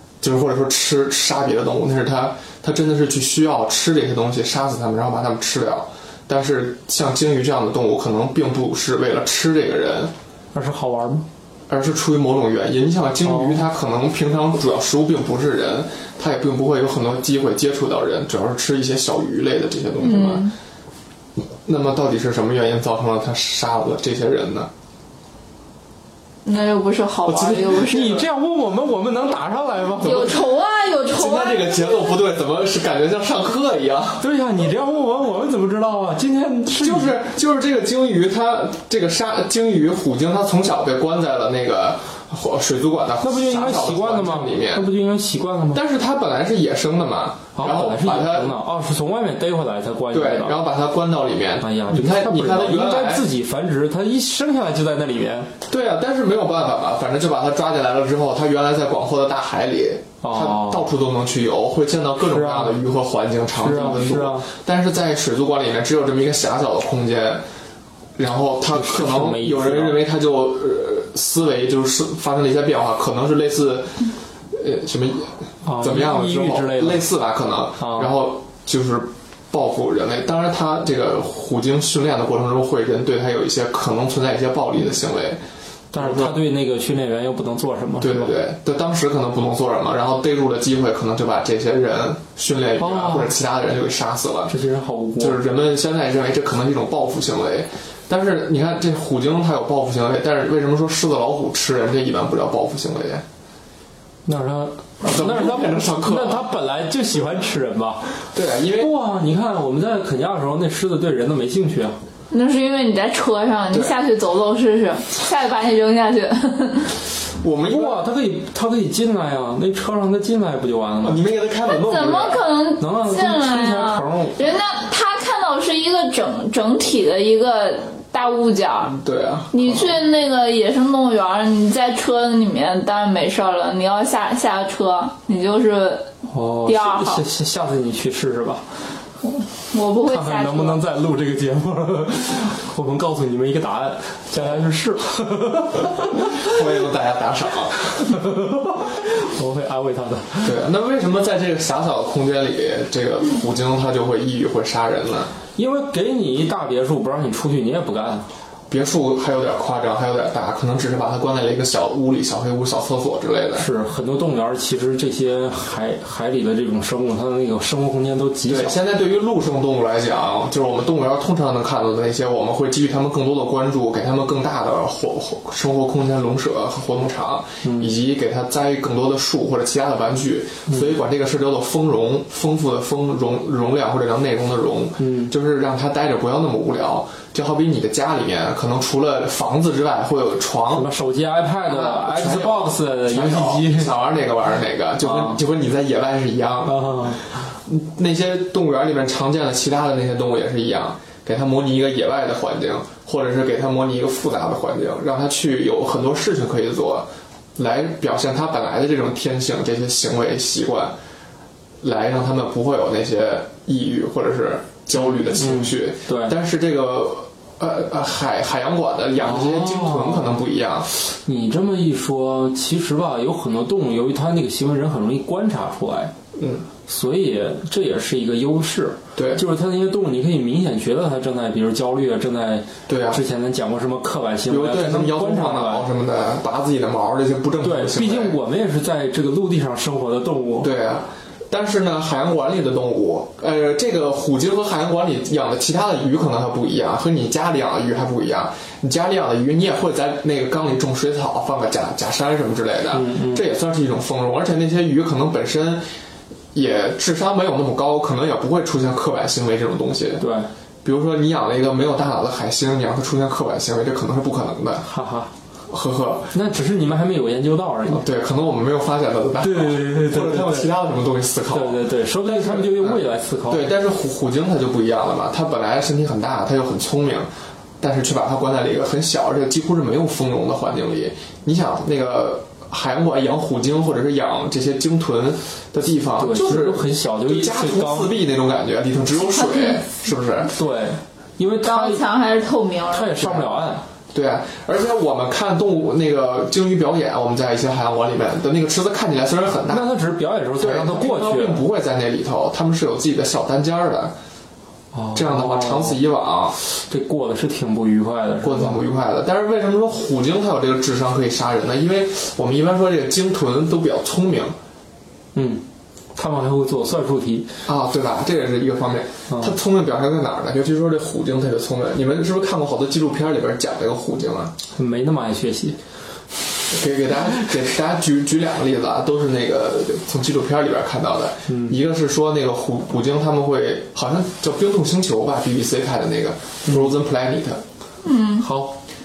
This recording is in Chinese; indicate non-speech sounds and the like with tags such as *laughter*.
就是或者说吃杀别的动物，那是它它真的是去需要吃这些东西，杀死它们，然后把它们吃掉。但是像鲸鱼这样的动物，可能并不是为了吃这个人，那是好玩吗？而是出于某种原因。你想，鲸鱼它可能平常主要食物并不是人，它也并不会有很多机会接触到人，主要是吃一些小鱼类的这些东西嘛。那么到底是什么原因造成了它杀了这些人呢？那又不是好玩我儿，今天又不是你这样问我们，我们能答上来吗？有仇啊，有今仇啊！天这个节奏不对，怎么是感觉像上课一样？对呀、你这样问我，我们怎么知道啊？今天是你就是就是这个鲸鱼，它这个鲨鲸鱼虎鲸，它从小被关在了那个火水族馆的那不就应该习惯小小了吗的环境里？那面，不就应该习惯了吗？但是它本来是野生的嘛，啊，然后本来是把野它生的，哦，是从外面逮回来才关起对来的。，然后把它关到里面。哎呀，你这看，太你不看它人道原应该来自己繁殖，它一生下来就在那里面。对啊，但是没有办法嘛，反正就把它抓进来了之后，它原来在广阔的大海里，哦啊它到处都能去游，会见到各种各样的鱼和环境、场景、是啊温度。是啊但是在水族馆里面，只有这么一个狭小的空间，然后它可是能没意思有啊人认为它就呃思维就是发生了一些变化，可能是类似呃什么啊怎么样了抑之郁后之类的类似吧，可能，啊然后就是报复人类。当然，它这个虎鲸训练的过程中，会人对它有一些可能存在一些暴力的行为。但是它对那个训练员又不能做什么，对是对吧？对，在当时可能不能做什么，然后逮住了机会，可能就把这些人训练员啊哦或者其他的人就给杀死了。这些人好无辜。就是人们现在认为这可能是一种报复行为，但是你看这虎鲸它有报复行为，但是为什么说狮子、老虎吃人这一般不叫报复行为？啊那是它，怎么那是它变成上课了那它本来就喜欢吃人吧？对，因为不啊，你看我们在肯尼亚的时候，那狮子对人都没兴趣啊。那是因为你在车上，你对下去走走试试，下去把你扔下去。我们不啊，它可以，它可以进来啊。那车上它进来不就完了吗？你们给它开门吗？怎么可能啊能进这来吃起来啊疼？人家他看到是一个整整体的一个大物件儿。对啊，你去那个野生动物园儿，你在车里面当然没事儿了。你要下下车，你就是哦，第二下号下下次你去试试吧，我不会看下看车。能不能再录这个节目。 *laughs* 我们告诉你们一个答案，佳佳是是，欢迎大家打赏。 *laughs* 我会安慰他的。对啊，那为什么在这个狭小的空间里，这个虎鲸它就会抑郁、会杀人呢？因为给你一大别墅不让你出去，你也不干。别墅还有点夸张，还有点大，可能只是把它关在了一个小屋里、小黑屋、小厕所之类的。是很多动物园儿，其实这些海海里的这种生物，它的那个生活空间都极对，小。现在对于陆生动物来讲，就是我们动物园通常能看到的那些，我们会给予它们更多的关注，给它们更大的活活生活空间、笼舍和活动场，嗯以及给它栽更多的树或者其他的玩具。所以管这个事叫做丰容，丰富的丰容容量或者叫内容的容，嗯，就是让它待着不要那么无聊。就好比你的家里面，可能除了房子之外，会有什床么。手机、iPad、啊全有 Xbox、游戏机想玩哪个玩哪个，就跟、啊就跟你在野外是一样的。啊，那些动物园里面常见的其他的那些动物也是一样，给它模拟一个野外的环境，或者是给它模拟一个复杂的环境，让它去有很多事情可以做，来表现它本来的这种天性、这些行为习惯，来让他们不会有那些抑郁或者是焦虑的情绪。嗯对但是这个。呃呃，海海洋馆的养的这些鲸哦豚可能不一样，你这么一说，其实吧，有很多动物由于它那个行为，人很容易观察出来，嗯，所以这也是一个优势。对就是它那些动物，你可以明显觉得它正在，比如焦虑啊，正在对啊之前咱讲过什么刻板比行如为啊，对这他们摇头观察晃出来脑。什么的，拔自己的毛这些不正常对的，行为。毕竟我们也是在这个陆地上生活的动物。对啊，但是呢，海洋馆里的动物，呃，这个虎鲸和海洋馆里养的其他的鱼可能还不一样，和你家里养的鱼还不一样。你家里养的鱼，你也会在那个缸里种水草，放个假假山什么之类的，嗯这也算是一种丰容。而且那些鱼可能本身也智商没有那么高，可能也不会出现刻板行为这种东西。对，比如说，你养了一个没有大脑的海星，你让它出现刻板行为，这可能是不可能的。哈哈，呵呵，那只是你们还没有研究到而已。对，可能我们没有发现它的大脑，对对对对对或者它有对其他的什么东西思考。对对对，说不定他们就用胃来思考。对，但是虎虎鲸它就不一样了嘛，它本来身体很大，它又很聪明，但是却把它关在了一个很小而且几乎是没有丰容的环境里。你想那个海洋馆养虎鲸或者是养这些鲸豚的地方，对就就是是很小就一家最徒高四壁那种感觉，里头只有水，是不是？对，因为它高墙还是透明它的？也上不了岸。对啊，而且我们看动物那个鲸鱼表演，我们在一些海洋馆里面的那个池子看起来虽然很大，那它只是表演时候才对，让它过去并，不会在那里头，他们是有自己的小单间儿的。哦这样的话，长此以往，这过得是挺不愉快的，过得挺不愉快的。但是为什么说虎鲸它有这个智商可以杀人呢？因为我们一般说这个鲸豚都比较聪明嗯，他们还会做算术题，啊，对吧？这也是一个方面。嗯它聪明表现在哪儿呢？尤其说这虎鲸特别聪明。你们是不是看过好多纪录片里边讲这个虎鲸啊？没那么爱学习。给给大家给大家举举两个例子啊，都是那个从纪录片里边看到的。一个是说那个虎虎鲸他们会好像叫《冰冻星球》吧，BBC 拍的那个《Frozen Planet》。好，